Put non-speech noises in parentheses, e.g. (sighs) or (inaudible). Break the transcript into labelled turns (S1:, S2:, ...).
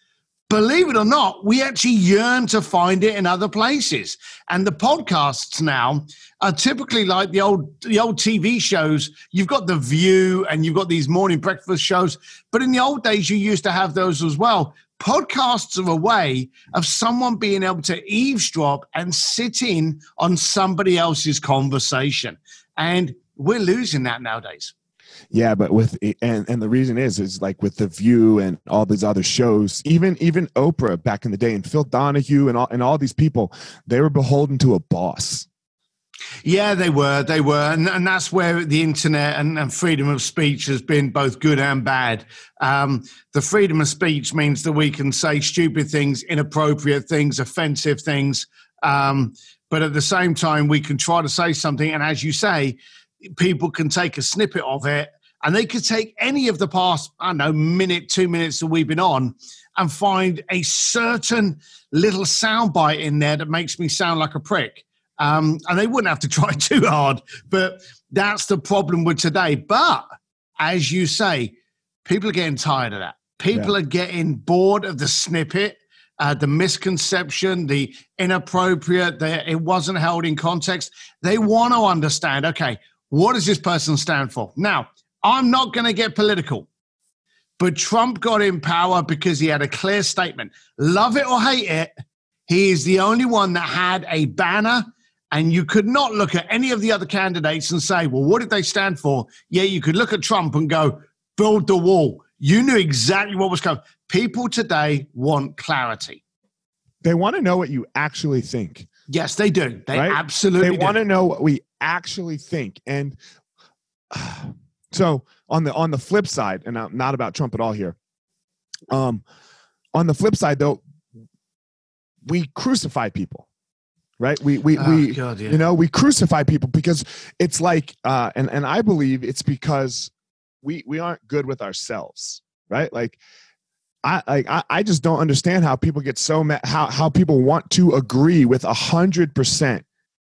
S1: believe it or not, we actually yearn to find it in other places. And the podcasts now are typically like the old the old TV shows. You've got The View and you've got these morning breakfast shows, but in the old days you used to have those as well. Podcasts are a way of someone being able to eavesdrop and sit in on somebody else's conversation. And we're losing that nowadays.
S2: Yeah, but with and and the reason is is like with the View and all these other shows, even even Oprah back in the day, and Phil Donahue and all and all these people, they were beholden to a boss.
S1: Yeah, they were. They were. And, and that's where the internet and, and, freedom of speech has been both good and bad. Um, the freedom of speech means that we can say stupid things, inappropriate things, offensive things. Um, but at the same time, we can try to say something. And as you say, people can take a snippet of it and they could take any of the past, I don't know, minute, two minutes that we've been on and find a certain little soundbite in there that makes me sound like a prick. Um, and they wouldn't have to (laughs) try too hard, but that's the problem with today. But as you say, people are getting tired of that. People yeah. are getting bored of the snippet. Uh, the misconception, the inappropriate, the, it wasn't held in context. They want to understand okay, what does this person stand for? Now, I'm not going to get political, but Trump got in power because he had a clear statement. Love it or hate it, he is the only one that had a banner, and you could not look at any of the other candidates and say, well, what did they stand for? Yeah, you could look at Trump and go, build the wall. You knew exactly what was coming. People today want clarity.
S2: They want to know what you actually think.
S1: Yes, they do. They right? absolutely
S2: They want to know what we actually think. And (sighs) so on the on the flip side, and I'm not about Trump at all here. Um, on the flip side, though, we crucify people, right? We we oh, we God, yeah. you know we crucify people because it's like, uh, and and I believe it's because we we aren't good with ourselves, right? Like I like I, I just don't understand how people get so mad how how people want to agree with a hundred percent